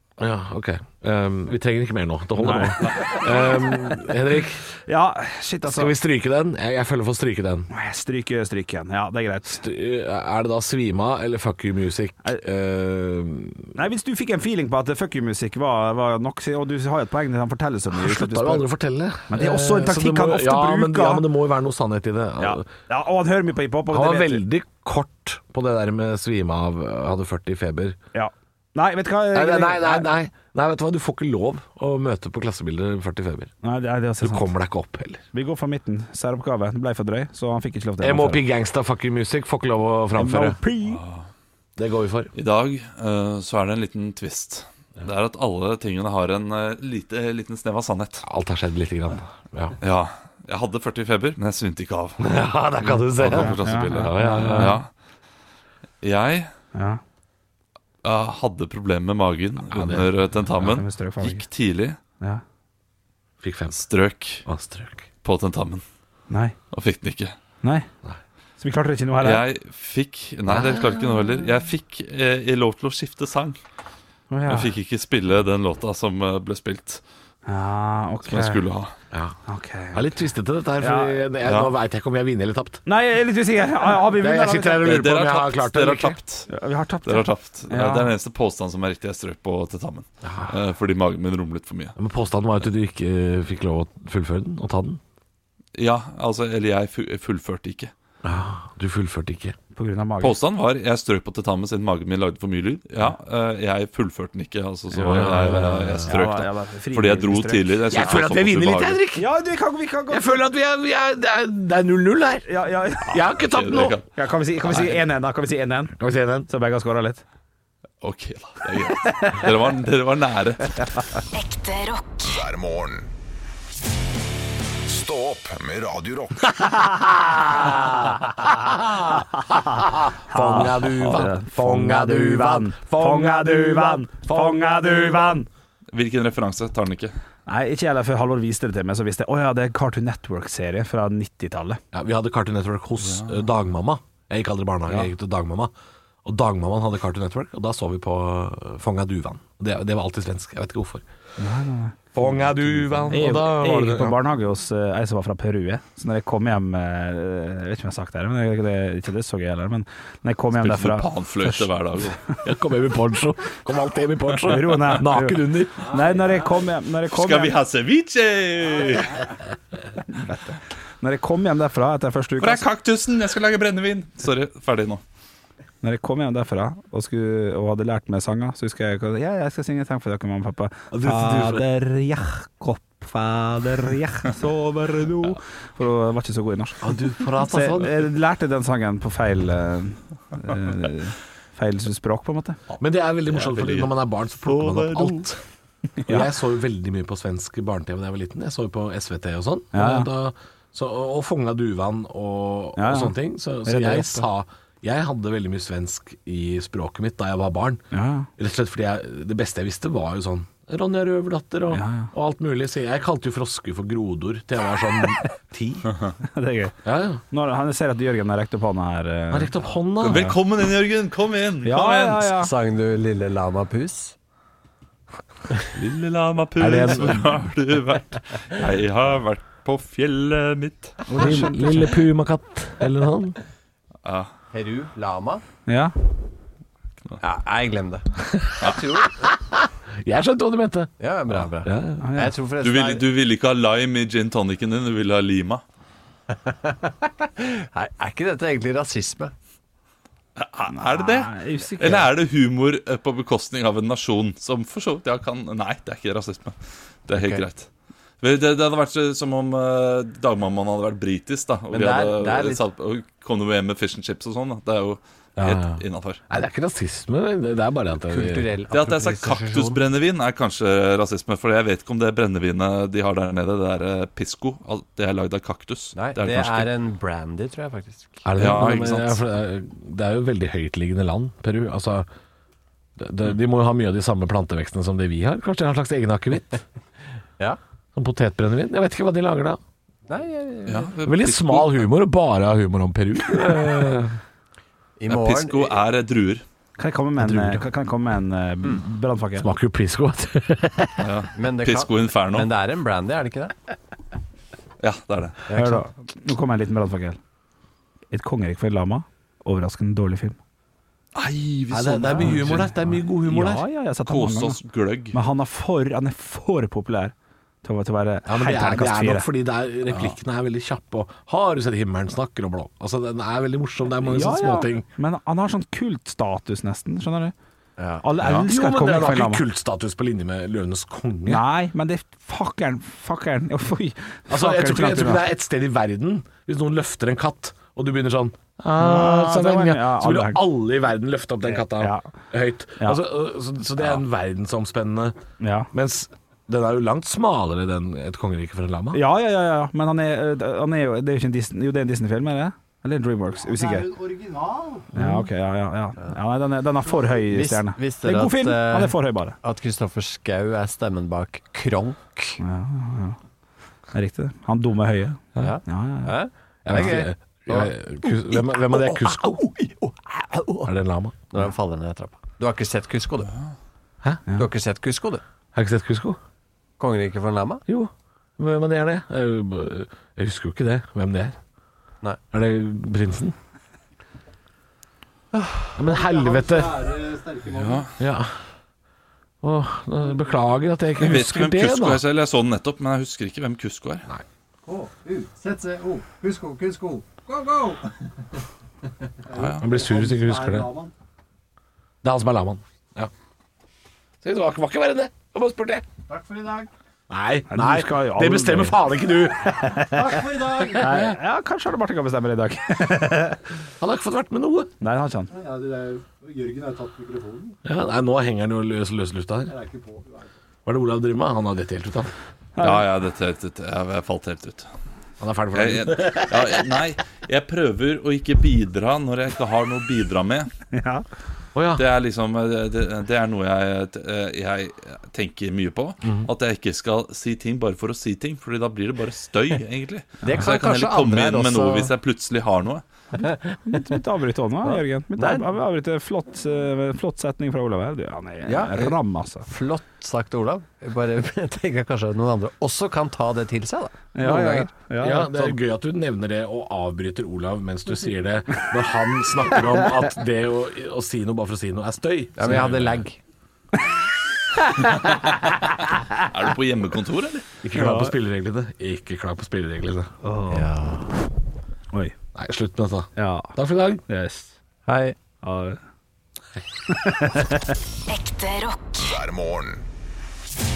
Ja, ok. Um, vi trenger ikke mer nå. Det holder nå. Um, Henrik, Ja, shit, altså. skal vi stryke den? Jeg, jeg føler for å stryke den. Stryk, eh, stryk igjen. Ja, det er greit. St- Er det da svima eller fuck you music? Eh, Nei, Hvis du fikk en feeling på at eh, fuck you-musikk var, var nok si- Og du har jo et poeng, han forteller så mye. uten at Slutta du jo spør. aldri å fortelle. Men det er også en Eh, så det taktikk han må- ofte ja, Men, bruker. ja, men det må jo være noe sannhet i det. ja. ja, Og han hører mye på hiphop. og Han det var vet vi. veldig kort på det der med svime av, hadde 40 i feber. ja. Nei, vet du hva Nei, nei, nei, nei, nei. nei, vet du hva, du får ikke lov å møte på klassebildet 40 feber. Nei, det er det er Du sant. kommer deg ikke opp heller. Vi går fra midten. Særoppgave. Den ble for drøy, så han fikk ikke lov til å MOP Gangsta Fucking Music får ikke lov å framføre. MOP. Det går vi for. I dag eh, så er det en liten twist. Det er at alle tingene har en eh, lite, liten snev av sannhet. Alt har skjedd lite grann. Ja, Ja, jeg hadde 40 i feber, men jeg svimte ikke av. ja der kan du se. Det var på klassebildet. Ja, ja, ja. Jeg Ja. eh, hadde problemer med magen under eh, tentamen. Ja, det er strøk for meg. Gikk tidlig, Ja. Fikk fem strøk strøk. på tentamen. Nei. Og fikk den ikke. Nei. Så vi klarte det ikke nå heller? Jeg fikk Nei, det klarte ikke nå heller. Jeg fikk eh, lov til å skifte sang. Å, ja. Jeg fikk ikke spille den låta som eh, ble spilt, Ja, ok. som jeg skulle ha. Ok. Det er litt tvistete dette her, for jeg, jeg, nå veit jeg ikke om jeg vinner eller tapt. Nei, jeg er litt usikker. Har har vi Det, jeg vunnet? sitter her og Eh, lurer på Dere om jeg har har tapt. klart det. Dere eller har ikke. tapt. Ja, Vi har tapt. Dere har ja. tapt. Ja. Det er den eneste påstanden som er riktig. Jeg strøk på tentamen. Eh, Fordi magen min rumlet for mye. Men påstanden var jo at du ikke eh, fikk lov å fullføre den og ta den. Ja, altså, eller jeg fu- fullførte ikke. Du fullførte ikke. På grunn av magen. Påstanden var jeg strøk på tentamen siden magen min lagde for mye lyd. Ja, eh, jeg fullførte den ikke, altså, så jeg, jeg, jeg strøk, Ja, ja, da. ja, frivillig Fordi jeg dro strøk. tidlig. Jeg, Jeg føler at jeg vinner litt, Henrik. Ja, du, kan, vi kan gå Jeg føler at vi er, vi er, det er- det er 0-0 her. Ja, ja, ja. Jeg har ikke tapt noe. ja kan vi si- kan vi si 1-1, da? Kan vi si 1-1? Kan vi se den? Så begge har skåra litt? Ok, da. Det er greit. Dere var, dere var nære. Ekte rock. hver morgen. Stå opp med Radio Rock. Fonga du vann, fonga du vann, fonga du vann, Fonga du vann! Hvilken referanse tar den ikke? Nei, ikke heller før Halvor viste det til meg. Så visste jeg Å ja, det er en Cartoon Network-serie fra 90-tallet. Ja, vi hadde Cartoon Network hos eh, dagmamma. Jeg gikk aldri i barnehage, jeg gikk til dagmamma. Og dagmammaen hadde Cartoon Network, og da så vi på eh, Fonga duvan. Og Det, det var alltid svensk, jeg vet ikke hvorfor. Fonga duvan, Jeg, og da var jeg det gikk på barnehage hos eh, ei som var fra Peru. jeg. Så når jeg kom hjem eh, Jeg vet ikke om jeg har sagt det, her, men jeg, det, ikke det så jeg heller. Men når jeg kom hjem Spilte derfra panfløyte hver dag. og- Jeg kom hjem i poncho. Kom alltid hjem i poncho. Ro ned. Naken under. Nei, når jeg kom hjem, når jeg kom Skal vi hjem, ha ceviche? når jeg kom hjem derfra etter første Hvor uka er kaktusen? Jeg skal lage brennevin. Sorry, ferdig nå. Når jeg kom hjem derfra og, skulle, og hadde lært meg sanger, så husker jeg ikke- Ja, jeg skal synge en sang for dere, mamma og pappa. Fader Jakob, fader Jakob, sover nå For hun var ikke så god i norsk. Og du Så prata jeg, sånn. jeg lærte den sangen på feil eh, eh, Feil språk, på en måte. Men det er veldig morsomt, for når man er barn, så plukker man opp alt. Og jeg så jo veldig mye på svensk barne-TV da jeg var liten. Jeg så jo på SVT og sånn. Ja, ja. Da, så, og og Fonga duvan og, Ja, ja. og sånne ting. Så, Redder så jeg opp, sa Jeg hadde veldig mye svensk i språket mitt da jeg var barn. Ja. Rett og slett fordi jeg, det beste jeg visste, var jo sånn Ronja Røverdatter og, og alt mulig. Så jeg kalte jo frosker for grodor til jeg var sånn ti. Det er gøy. Ja, ja. Når han ser at Jørgen har rekt opp hånda her eh, Han rekte opp hånda. Velkommen inn, Jørgen. Kom inn. Ja, Kom ja, inn. ja. Sang du Lille Lama Pus? Lille lama pus, hvor har du vært? Jeg har vært på fjellet mitt. Lille, pumakatt, eller noe sånt. Heru Lama? Ja. Ja, jeg glemmer det. Jeg tror Jeg skjønte hva du mente. Ja, bra, bra. Jeg tror Du forresten ville du ville ikke ha lime i gin tonicen din, du ville ha lima. er, Nei, er ikke dette egentlig rasisme? Er det det? Nei, jeg er usikker. Eller er det humor eh, på bekostning av en nasjon som for så vidt ja, kan Nei, det er ikke rasisme. Det er helt Ok. greit. Vel, Det, det hadde vært eh, som om eh, dagmammaen hadde vært britisk, da. Og Men vi det er- hadde det er litt- satt- og kom hjem med fish and chips og sånn. da. Det er jo Ja, ja. Helt innafor. Nei, det er ikke rasisme. Det det er bare det at Det at jeg sa kaktusbrennevin, er kanskje rasisme. For jeg vet ikke om det brennevinet de har der nede, det er eh, pisco. Alt Det er lagd av kaktus. Nei, det det kanskje er ikke. en brandy, tror jeg faktisk. Er det det? Ja, Men- ikke sant. ja, for det er- det er jo veldig høytliggende land, Peru. Altså, det, det, de må jo ha mye av de samme plantevekstene som det vi har. Kanskje de har en slags egen akevitt? Ja. Som potetbrennevin? Jeg vet ikke hva de lager da. Nei, jeg- Ja, Det er Veldig smal humor, og bare ha humor om Peru. Eh, I Ja, morgen Pisco er eh, druer. Kan jeg komme med en, Jeg tror eh, kan jeg komme med en eh, brannfakkel? Smaker jo prisco. vet du. men det, Pisco kan, Inferno. men det er en brandy, er det ikke det? Ja, det er det. Hør da. Nå kommer en liten brannfakkel. Et kongerike for en lama. Overraskende dårlig film. Nei, vi Nei, så det, det er mye humor der. Det er mye god humor Ja, der. ja, jeg har sett den mange Kose ganger. oss gløgg. Men han er for, han er for populær til å, til å være Ja, men det er, det terningkast er nok fire. fordi det er, replikkene er veldig kjappe. Og 'Har du sett himmelen snakker om blå?' Altså, den er veldig morsom. Det er mange Ja, sånne ja. småting. Men han har sånn kultstatus, nesten. Skjønner du? Alle elsker Jo, men et det er kongerike da for en ikke lama. kultstatus på linje med 'Løvenes konge'. Nei, men det Fuckeren, fuckeren Oi. Altså, jeg, tror ikke, jeg tror ikke det det er et sted i verden Hvis noen løfter en katt Og du begynner sånn Ah, så, det var en- ja, sånn- så vil jo alle- alle i verden løfte opp den katta Ja. høyt Ja. altså, så, så det er en verdensomspennende ja. Mens den er jo langt smalere Den et kongerike for en lama Ja, ja, ja, ja. Men han er, eh, han er jo Det er jo ikke en Disney Jo, det er en Disney-film, er det? Eller en Dreamworks? Usikker. original. Ja, ok, ja, ja, ja. ja nei, den, er, den har for høy Vis- stjerne. visste Det er en dere god film, at, eh, han er for høy, bare. At Kristoffer Schou er stemmen bak Kronk. Det er riktig. det. Han dumme høye. Ja. Ja, ja, ja. Hæ? Jeg vet ikke, jeg- Kus- hvem, er- hvem er det? Kusko? Er det en lama? Når han faller ned trappa. Du har ikke sett Kusko, du? Hæ? Du har ikke sett Kusko, du? Har jeg ikke sett Kusko? Kongeriket for en lama? Jo, hvem er det? Er det? Jeg, jeg husker jo ikke det, hvem det er Nei. Er det prinsen? Ja, men helvete Ja. Åh, nå- beklager at jeg ikke Jeg vet ikke husker hvem det, Kusko da. er selv. Jeg så den nettopp, men jeg husker ikke hvem Kusko er. H-U-Z-C-O. Kusko, kusko. Go, go! Han blir sur hvis du ikke husker det. Det er han som er lamaen. Ja. Så det var, var ikke verre enn det. Jeg bare spurte. jeg. Takk for i dag. Nei, du nei, skal jo det aldri- bestemmer faen ikke du. Takk for i dag. Nei, ja, kanskje Arne Martin kan bestemme det i dag. Han har ikke fått vært med noe. Nei, han har ikke han. Ja, det er, Jørgen har tatt mikrofonen. Ja, nei, nå henger han jo løs, løs i lufta her. Jeg er ikke på. Hva er det Olav driver med? Han har dette helt ut av. Ja, ja, dette, dette, jeg jeg falt helt ut. Han er ferdig for Jeg, dagen. jeg, ja, jeg, nei, jeg prøver å ikke bidra når jeg ikke har noe å bidra med. Ja. Å ja. Det er liksom Det, det er noe jeg, eh, jeg tenker mye på. Mhm. At jeg ikke skal si ting bare for å si ting, Fordi da blir det bare støy, egentlig. Det Så kan jeg kan kanskje heller komme andre inn her med noe også- hvis jeg plutselig har noe. Mitt, mitt avbryt òg nå, Jørgen. Mitt av, avbryt, flott, eh, flott setning fra Olav her. Du, Han er Ja. ram, altså. Flott sagt, Olav. Jeg bare tenker kanskje at noen andre også kan ta det til seg, da. Ja, ja, ja. Ja, ja. Det sånn. er gøy at du nevner det og avbryter Olav mens du sier det, når han snakker om at det å, å si noe bare for å si noe er støy. Ja, men jeg hadde lag. Er du på hjemmekontor, eller? Ikke klag på spillereglene. Ikke klag på spillereglene. Oi. Nei, slutt med dette. Ja. Takk for i dag. Yes. Hei. Ja. Ekte rock. hver morgen.